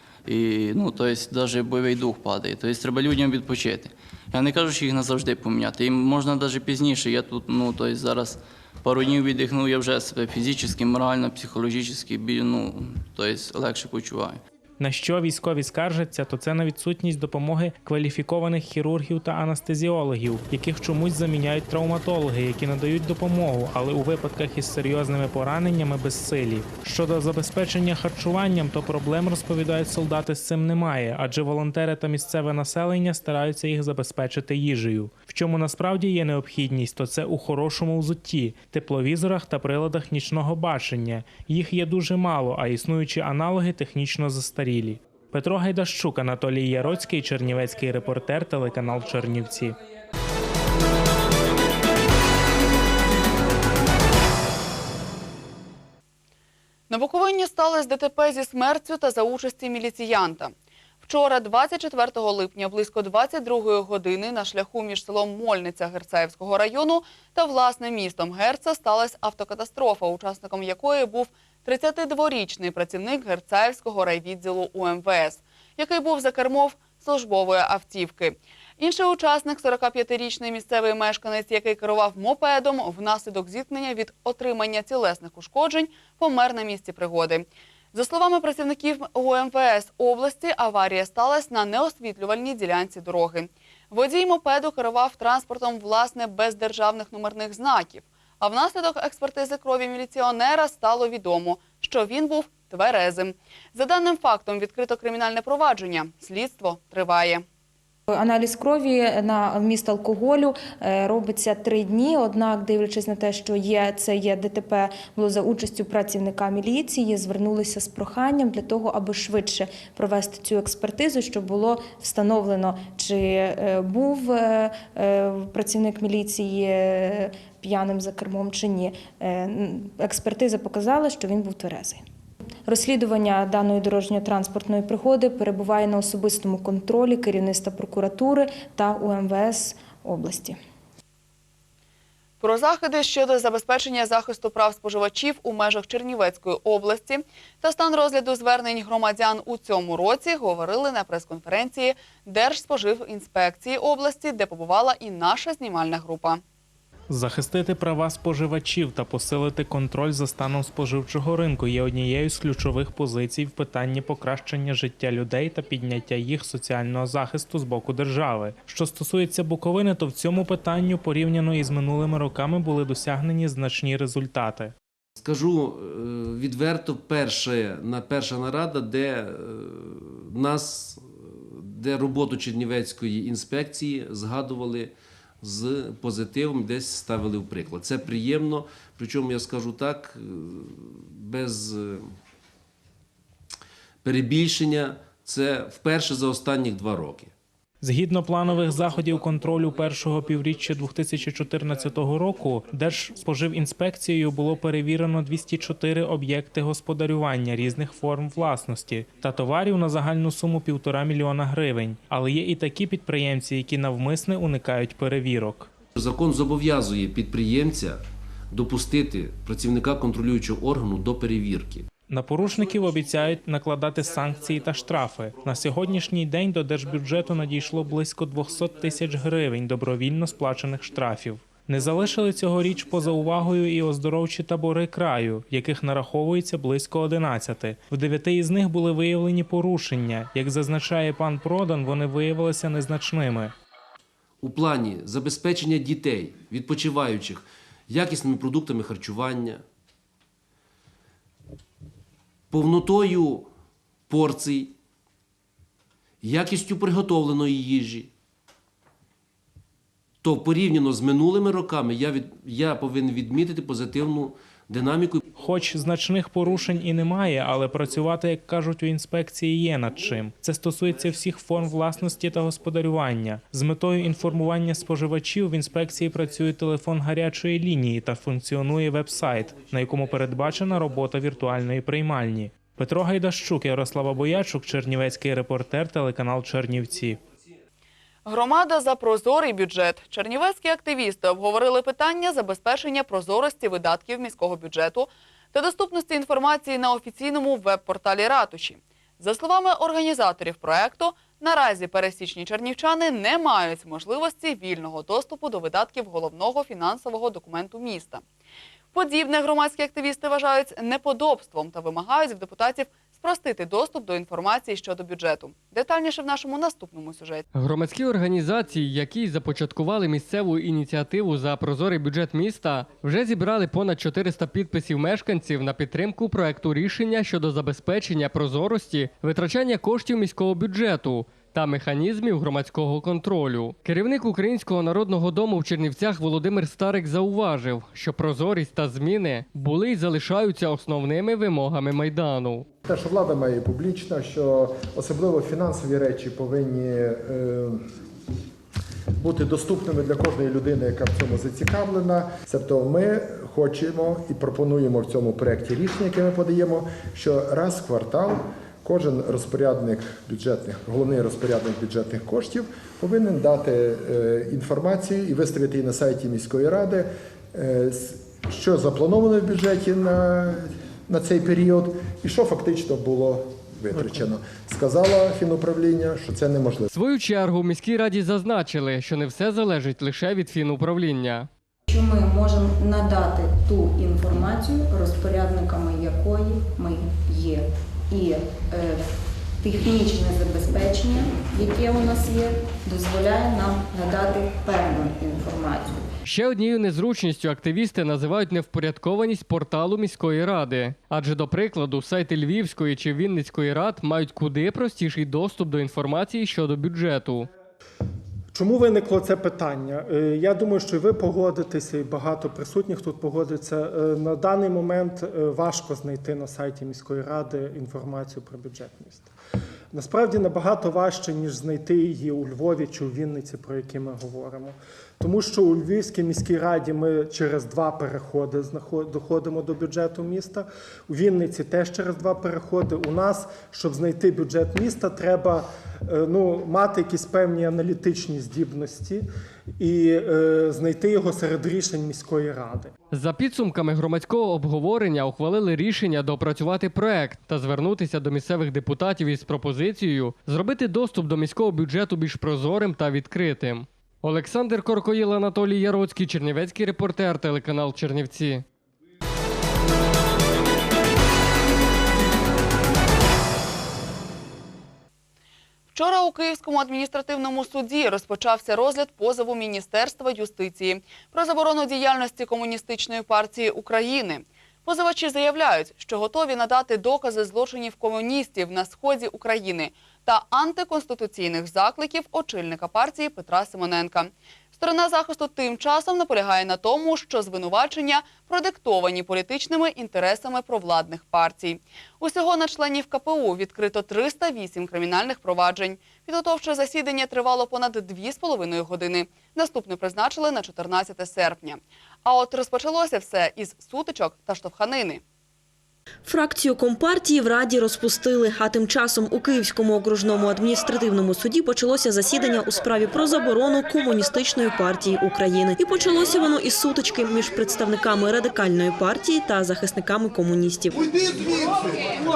І ну, тобто, навіть бойовий дух падає. Тобто треба людям відпочити. Я не кажу, що їх назавжди поміняти. Їм можна навіть пізніше. Я тут ну, тобто, зараз пару днів віддихнув, я вже себе фізично, морально, психологічно ну, тобто, легше почуваю. На що військові скаржаться, то це на відсутність допомоги кваліфікованих хірургів та анестезіологів, яких чомусь заміняють травматологи, які надають допомогу, але у випадках із серйозними пораненнями безсилі. Щодо забезпечення харчуванням, то проблем розповідають солдати з цим немає, адже волонтери та місцеве населення стараються їх забезпечити їжею. В чому насправді є необхідність, то це у хорошому взутті, тепловізорах та приладах нічного бачення. Їх є дуже мало, а існуючі аналоги технічно застарілі. Петро Гайдащук, Анатолій Яроцький, Чернівецький репортер, телеканал Чернівці. На Буковині сталося ДТП зі смертю та за участі міліціянта. Вчора, 24 липня, близько 22 години на шляху між селом Мольниця Герцаївського району та власне містом Герца сталася автокатастрофа, учасником якої був 32-річний працівник Герцаївського райвідділу УМВС, який був за кермом службової автівки. Інший учасник, 45-річний місцевий мешканець, який керував мопедом, внаслідок зіткнення від отримання тілесних ушкоджень, помер на місці пригоди. За словами працівників УМВС області, аварія сталася на неосвітлювальній ділянці дороги. Водій мопеду керував транспортом власне без державних номерних знаків. А внаслідок експертизи крові міліціонера стало відомо, що він був тверезим. За даним фактом відкрито кримінальне провадження. Слідство триває. Аналіз крові на вміст алкоголю е, робиться три дні. Однак, дивлячись на те, що є це є ДТП, було за участю працівника міліції, звернулися з проханням для того, аби швидше провести цю експертизу, щоб було встановлено, чи е, був е, працівник міліції п'яним за кермом чи ні. Експертиза показала, що він був тверезий. Розслідування даної дорожньо-транспортної пригоди перебуває на особистому контролі керівництва прокуратури та УМВС області. Про заходи щодо забезпечення захисту прав споживачів у межах Чернівецької області та стан розгляду звернень громадян у цьому році говорили на прес-конференції Держспоживінспекції області, де побувала і наша знімальна група. Захистити права споживачів та посилити контроль за станом споживчого ринку є однією з ключових позицій в питанні покращення життя людей та підняття їх соціального захисту з боку держави. Що стосується Буковини, то в цьому питанню порівняно із минулими роками були досягнені значні результати. Скажу е, відверто, перше, перша нарада, де е, нас, де роботу Чернівецької інспекції згадували з позитивом, десь ставили в приклад. Це приємно, причому я скажу так, е, без е, перебільшення, це вперше за останні два роки. Згідно планових заходів контролю першого півріччя 2014 року, Держспоживінспекцією було перевірено 204 об'єкти господарювання різних форм власності та товарів на загальну суму півтора мільйона гривень. Але є і такі підприємці, які навмисне уникають перевірок. Закон зобов'язує підприємця допустити працівника контролюючого органу до перевірки. На порушників обіцяють накладати санкції та штрафи. На сьогоднішній день до держбюджету надійшло близько 200 тисяч гривень добровільно сплачених штрафів. Не залишили цьогоріч поза увагою і оздоровчі табори краю, яких нараховується близько 11. В дев'яти із них були виявлені порушення. Як зазначає пан Продан, вони виявилися незначними. у плані забезпечення дітей, відпочиваючих, якісними продуктами харчування, повнотою порцій, якістю приготовленої їжі. То порівняно з минулими роками я, від, я повинен відмітити позитивну динаміку. Хоч значних порушень і немає, але працювати, як кажуть у інспекції, є над чим. Це стосується всіх форм власності та господарювання. З метою інформування споживачів в інспекції працює телефон гарячої лінії та функціонує веб-сайт, на якому передбачена робота віртуальної приймальні. Петро Гайдащук, Ярослава Боячук, Чернівецький репортер, телеканал Чернівці. Громада за прозорий бюджет. Чернівецькі активісти обговорили питання забезпечення прозорості видатків міського бюджету та доступності інформації на офіційному веб-порталі ратуші. За словами організаторів проекту, наразі пересічні чернівчани не мають можливості вільного доступу до видатків головного фінансового документу міста. Подібне громадські активісти вважають неподобством та вимагають в депутатів спростити доступ до інформації щодо бюджету. Детальніше в нашому наступному сюжеті. Громадські організації, які започаткували місцеву ініціативу за прозорий бюджет міста, вже зібрали понад 400 підписів мешканців на підтримку проекту рішення щодо забезпечення прозорості витрачання коштів міського бюджету. Та механізмів громадського контролю. Керівник Українського народного дому в Чернівцях Володимир Старик зауважив, що прозорість та зміни були і залишаються основними вимогами майдану. Те, що влада має публічна, що особливо фінансові речі повинні е, бути доступними для кожної людини, яка в цьому зацікавлена. Тобто ми хочемо і пропонуємо в цьому проєкті рішення, яке ми подаємо, що раз в квартал кожен розпорядник бюджетних, головний розпорядник бюджетних коштів повинен дати е, інформацію і виставити її на сайті міської ради, е, що заплановано в бюджеті на, на цей період, і що фактично було витрачено. Сказала фінуправління, що це неможливо. В свою чергу в міській раді зазначили, що не все залежить лише від фінуправління. що ми можемо надати ту інформацію, розпорядниками якої ми є. І е, технічне забезпечення, яке у нас є, дозволяє нам надати певну інформацію. Ще однією незручністю активісти називають невпорядкованість порталу міської ради. Адже, до прикладу, сайти Львівської чи Вінницької рад мають куди простіший доступ до інформації щодо бюджету. Чому виникло це питання? Е, Я думаю, що ви погодитеся, і багато присутніх тут погодиться. Е, На даний момент е, важко знайти на сайті міської ради інформацію про бюджет міста. Насправді набагато важче, ніж знайти її у Львові чи у Вінниці, про які ми говоримо. Тому що у Львівській міській раді ми через два переходи доходимо до бюджету міста. У Вінниці теж через два переходи. У нас, щоб знайти бюджет міста, треба е, ну, мати якісь певні аналітичні здібності і е, знайти його серед рішень міської ради. За підсумками громадського обговорення ухвалили рішення доопрацювати проект та звернутися до місцевих депутатів із пропозицією зробити доступ до міського бюджету більш прозорим та відкритим. Олександр Коркоїл, Анатолій Яроцький, Чернівецький репортер, телеканал Чернівці. Вчора у Київському адміністративному суді розпочався розгляд позову Міністерства юстиції про заборону діяльності Комуністичної партії України. Позивачі заявляють, що готові надати докази злочинів комуністів на сході України та антиконституційних закликів очільника партії Петра Симоненка. Сторона захисту тим часом наполягає на тому, що звинувачення продиктовані політичними інтересами провладних партій. Усього на членів КПУ відкрито 308 кримінальних проваджень. Підготовче засідання тривало понад 2,5 години. Наступне призначили на 14 серпня. А от розпочалося все із сутичок та штовханини. Фракцію Компартії в Раді розпустили, а тим часом у Київському окружному адміністративному суді почалося засідання у справі про заборону комуністичної партії України. І почалося воно із сутички між представниками радикальної партії та захисниками комуністів. Уйди звідси!